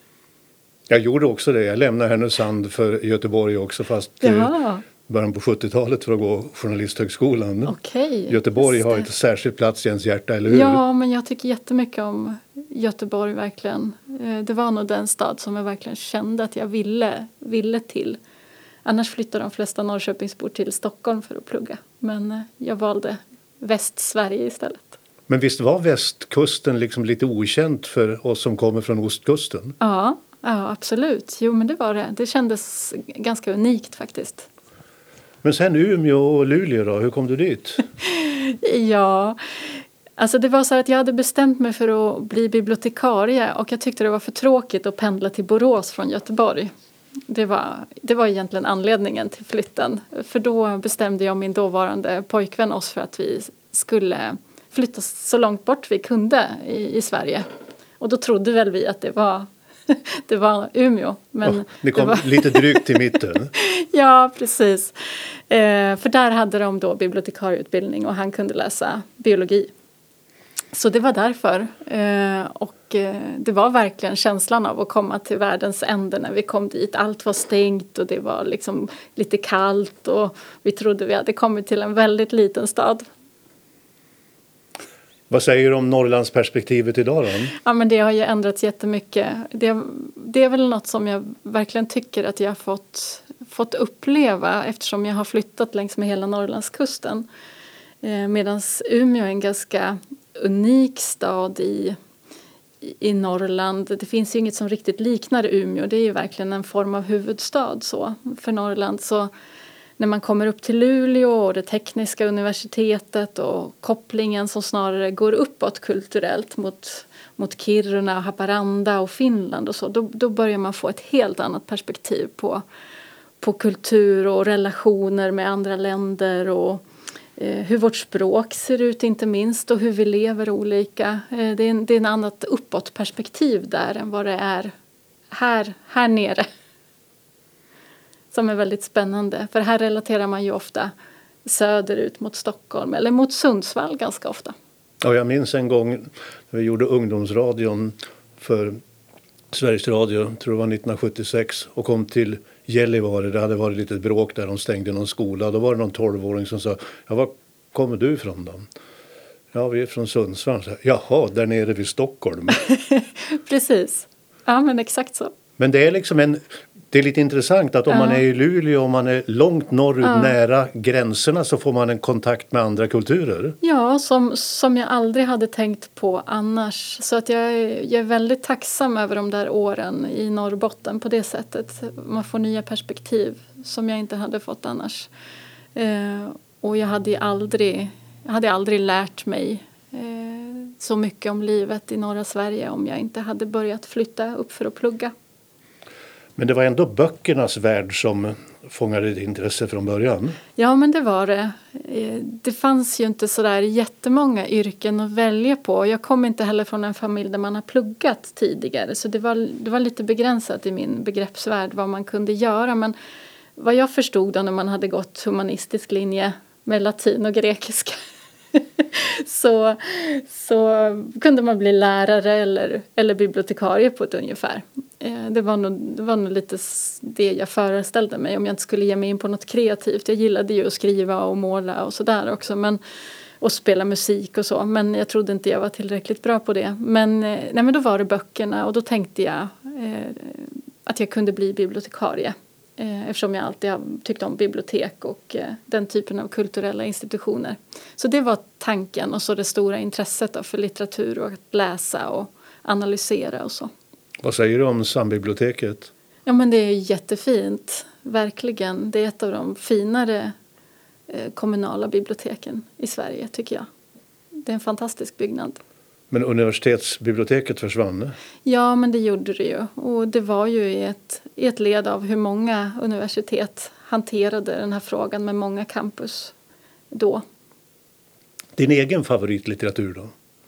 Jag gjorde också det. Jag lämnade Härnösand för Göteborg också fast Jaha början på 70-talet för att gå Journalisthögskolan. Okej, Göteborg har ett särskilt plats i ens hjärta, eller hur? Ja, men jag tycker jättemycket om Göteborg verkligen. Eh, Det var nog den stad som jag verkligen kände att jag ville, ville till. Annars flyttar de flesta Norrköpingsbor till Stockholm för att plugga. Men eh, jag valde Västsverige istället. Men visst var västkusten liksom lite okänt för oss som kommer från ostkusten? Ja, ja, absolut. Jo, men det var det. Det kändes ganska unikt faktiskt. Men sen Umeå och Luleå då, hur kom du dit? Ja, alltså det var så att jag hade bestämt mig för att bli bibliotekarie och jag tyckte det var för tråkigt att pendla till Borås från Göteborg. Det var, det var egentligen anledningen till flytten. För då bestämde jag och min dåvarande pojkvän oss för att vi skulle flytta så långt bort vi kunde i, i Sverige. Och då trodde väl vi att det var, det var Umeå. Men ni det kom var, lite drygt till mitten. Ja, precis. Eh, för där hade de då bibliotekarieutbildning och han kunde läsa biologi. Så det var därför. Eh, och eh, det var verkligen känslan av att komma till världens ände när vi kom dit. Allt var stängt och det var liksom lite kallt och vi trodde vi hade kommit till en väldigt liten stad. Vad säger du om Norrlandsperspektivet idag då? Ja, men det har ju ändrats jättemycket. Det, det är väl något som jag verkligen tycker att jag har fått, fått uppleva eftersom jag har flyttat längs med hela Norrlandskusten. Eh, Medan Umeå är en ganska unik stad i, i Norrland. Det finns ju inget som riktigt liknar Umeå. Det är ju verkligen en form av huvudstad så, för Norrland. Så när man kommer upp till Luleå och det tekniska universitetet och kopplingen som snarare går uppåt kulturellt mot, mot Kiruna, Haparanda och Finland och så, då, då börjar man få ett helt annat perspektiv på, på kultur och relationer med andra länder och eh, hur vårt språk ser ut inte minst och hur vi lever olika. Eh, det, är en, det är en annat uppåt perspektiv där än vad det är här, här nere som är väldigt spännande. För här relaterar man ju ofta söderut mot Stockholm eller mot Sundsvall ganska ofta. Ja, jag minns en gång när vi gjorde ungdomsradion för Sveriges Radio, tror det var 1976, och kom till Gällivare. Det hade varit lite bråk där, de stängde någon skola. Då var det någon 12-åring som sa, ja, var kommer du ifrån då? Ja, vi är från Sundsvall. Så, Jaha, där nere vid Stockholm. Precis. Ja, men exakt så. Men det är liksom en det är lite intressant att om man är i Luleå och man är långt norrut Ja. nära gränserna så får man en kontakt med andra kulturer. Ja, som, som jag aldrig hade tänkt på annars. Så att jag, är- jag är väldigt tacksam över de där åren i Norrbotten på det sättet. Man får nya perspektiv som jag inte hade fått annars. Eh, och jag hade aldrig, jag hade aldrig lärt mig eh, så mycket om livet i norra Sverige om jag inte hade börjat flytta upp för att plugga. Men det var ändå böckernas värld som fångade ditt intresse från början. Ja, men det var det. Eh, det fanns ju inte så där jättemånga yrken att välja på. Jag kom inte heller från en familj där man har pluggat tidigare så det var, det var lite begränsat i min begreppsvärld vad man kunde göra. Men vad jag förstod då när man hade gått humanistisk linje med latin och grekiska så, så kunde man bli lärare eller, eller bibliotekarie på ett ungefär. Eh, det var, nog, det var nog lite det jag föreställde mig om jag inte skulle ge mig in på något kreativt. Jag gillade ju att skriva och måla och sådär också. Men, och spela musik och så. Men jag trodde inte jag var tillräckligt bra på det. Men, eh, nej, men då var det böckerna och då tänkte jag eh, att jag kunde bli bibliotekarie. Eh, eftersom jag alltid har tyckt om bibliotek och eh, den typen av kulturella institutioner. Så det var tanken och så det stora intresset för litteratur och att läsa och analysera och så. Vad säger du om sambiblioteket? Ja men det är jättefint, verkligen. Det är ett av de finare eh, kommunala biblioteken i Sverige tycker jag. Det är en fantastisk byggnad. Men universitetsbiblioteket försvann. Ja, men det gjorde det ju. Och det var ju i ett, i ett led av hur många universitet hanterade den här frågan med många campus då. Din egen favoritlitteratur då?